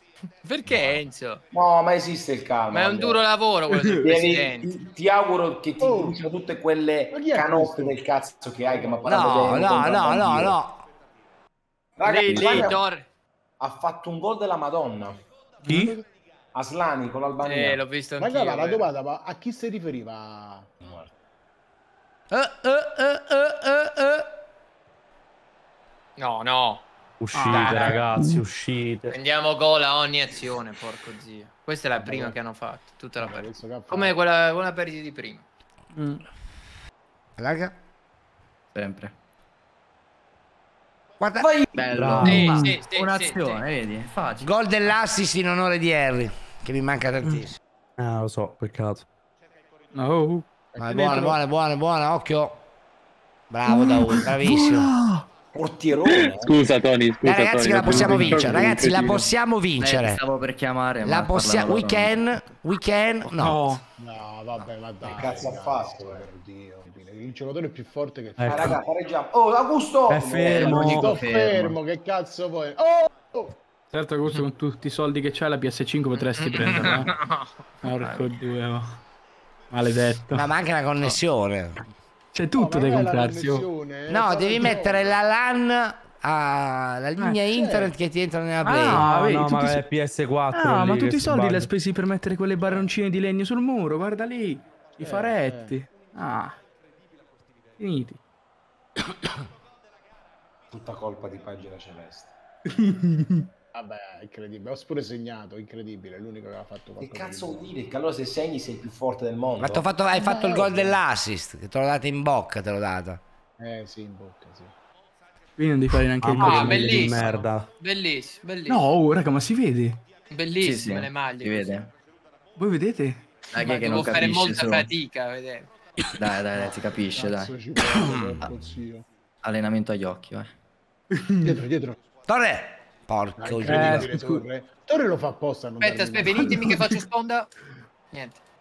Perché Enzo? No, ma esiste il calmo. Ma è un duro lavoro quello del presidente. ti, ti auguro che ti Oh. bruciano tutte quelle canotte del cazzo che hai che mi ha parlato No, no, no, no, no. Raga, Lì, lì, Tor- ha fatto un gol della Madonna. Chi? Aslani con l'Albania. Eh, l'ho visto anch'io. Raga, ma la domanda, ma a chi si riferiva? Eh, eh, eh. No, no. Uscite, Ah, ragazzi, uscite. Prendiamo gol a ogni azione, porco zio. Questa è la prima che hanno fatto, tutta la partita. Come quella, quella partita di prima. Mm. Raga, Sempre. guarda. Bello. Bravo. Sì, sì, sì, Un'azione, sì, vedi? Facile. Gol dell'assist in onore di Harry. Che mi manca tantissimo. Ah, lo so, peccato. Oh. Ma è buona, buona, buona, buona, occhio. Bravo Daud, bravissimo. Portierone. eh. Scusa Tony, scusa ragazzi, Tony, la possiamo vincere. Ragazzi, la possiamo Eh, vincere. stavo per chiamare, La possiamo. We can. We can. No. No. Vabbè, ma dai. Che cazzo ha fatto? Per Dio, il giocatore più forte che Ah, Ecco. raga, pareggiamo. Oh, Augusto! È fermo. Sto fermo. fermo, che cazzo vuoi? Oh! oh. Certo, Augusto, con tutti i soldi che c'hai, la PS5 potresti prenderla. eh. Porco oh. Maledetto. Ma manca una connessione. C'è tutto No, da comprarsi. oh. eh, No, sta devi mettere la LAN alla linea certo. internet che ti entra nella Play. Ah, No, vedi, no, ma i- è PS4. Ah, lì ma tutti i si soldi li hai spesi per mettere quelle barroncine di legno sul muro, guarda lì. I Eh, faretti. Ah. Finiti. Tutta colpa di Pagina Celeste. Vabbè, incredibile. Ho pure segnato, incredibile. È l'unico che ha fatto Che qualcosa cazzo di vuol dire? Che allora se segni sei il più forte del mondo? Ma t'ho fatto- hai fatto il Eh, gol dell'assist. Che te l'ho data in bocca, te l'ho data. Eh, sì, in bocca, sì. Quindi non devi fare neanche il Ah, gol. mia, di bellissimo. merda. Bellissimo, No, bellissimo. oh, raga, ma si vede. Bellissime Sì, sì, le maglie. Si vede. Voi vedete? Dai, Ma che, che devo non fare capisce molta su. fatica a vedere. Dai, dai, dai, si capisce, Cazzo dai. ci. Allenamento agli occhi, vai. Dietro, dietro. Torre! Porco incredibile, Eh, Torre. Torre lo fa apposta. Aspetta, aspetta, venitemi che faccio sponda. Niente.